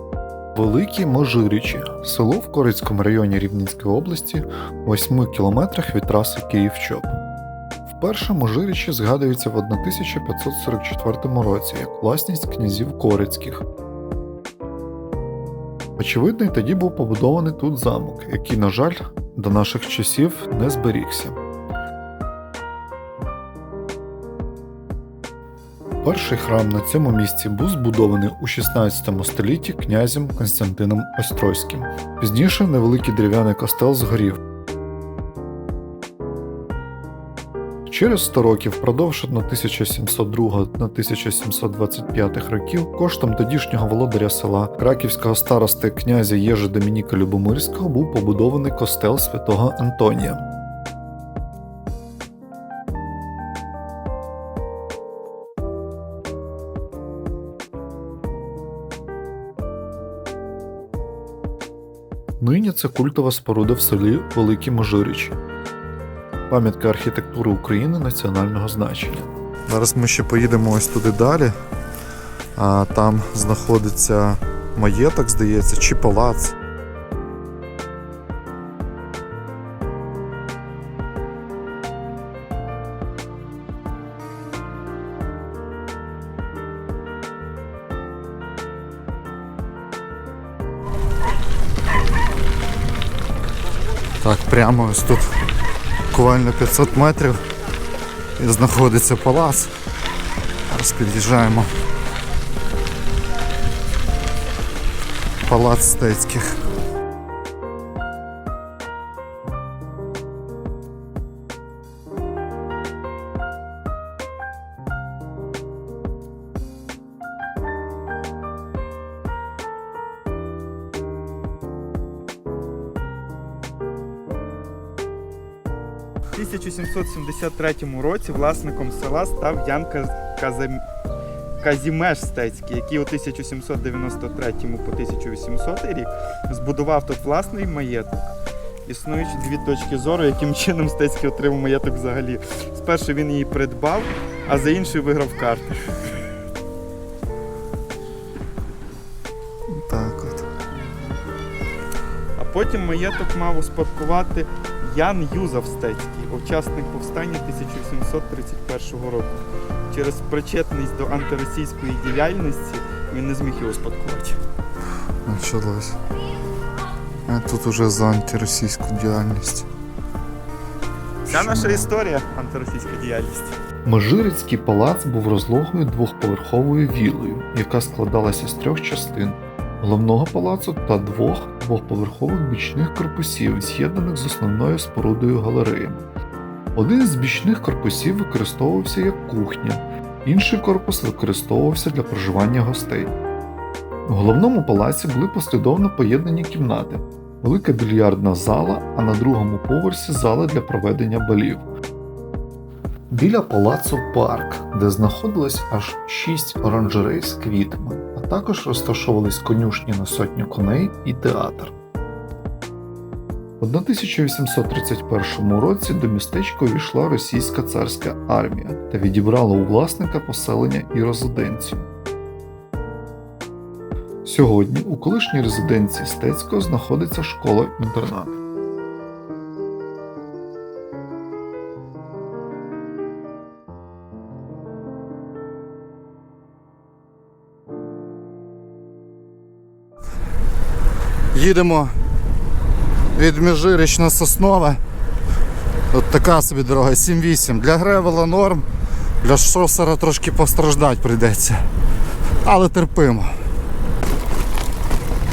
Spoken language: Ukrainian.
Великі Можирічі село в Корицькому районі Рівненської області, в 8 кілометрах від траси Київ-Чоп. Вперше Можирічі згадується в 1544 році як власність князів Корицьких. Очевидно, тоді був побудований тут замок, який, на жаль, до наших часів не зберігся. Перший храм на цьому місці був збудований у 16 столітті князем Константином Острозьким. Пізніше невеликий дерев'яний костел згорів. Через 100 років, впродовж на 1702 на 1725 років, коштом тодішнього володаря села краківського старости князя Єжи Домініка Любомирського був побудований костел святого Антонія. Нині це культова споруда в селі Великі Можиричі. Пам'ятка архітектури України національного значення. Зараз ми ще поїдемо ось туди далі. А там знаходиться маєток, здається, чи палац. Прямо ось тут буквально 500 метрів і знаходиться палац. Зараз під'їжджаємо. Палац стецьких. 1773 році власником села став Ян Казам... Казімеш Стецький, який у 1793 по 1800 рік збудував тут власний маєток. Існуючі дві точки зору, яким чином Стецький отримав маєток взагалі. Спершу він її придбав, а за іншою виграв карти. Так от. А потім маєток мав успадкувати Ян Юзав Стецький, учасник повстання 1731 року. Через причетність до антиросійської діяльності він не зміг його успадкувати. Почалось. А тут уже за антиросійську діяльність. Ця наша історія антиросійська діяльність. Межирицький палац був розлогою двохповерховою вілою, яка складалася з трьох частин головного палацу та двох двохповерхових бічних корпусів, з'єднаних з основною спорудою галереями. Один з бічних корпусів використовувався як кухня, інший корпус використовувався для проживання гостей. У головному палаці були послідовно поєднані кімнати, велика більярдна зала, а на другому поверсі зали для проведення балів. Біля палацу парк, де знаходилось аж шість оранжерей з квітами, також розташовувались конюшні на сотню коней і театр. В 1831 році до містечка увійшла російська царська армія та відібрала у власника поселення і резиденцію. Сьогодні у колишній резиденції Стецького знаходиться школа-інтернат. Їдемо від Межирич на Соснове. От така собі дорога, 7-8. Для гревела норм, для шосера трошки постраждати прийдеться. Але терпимо.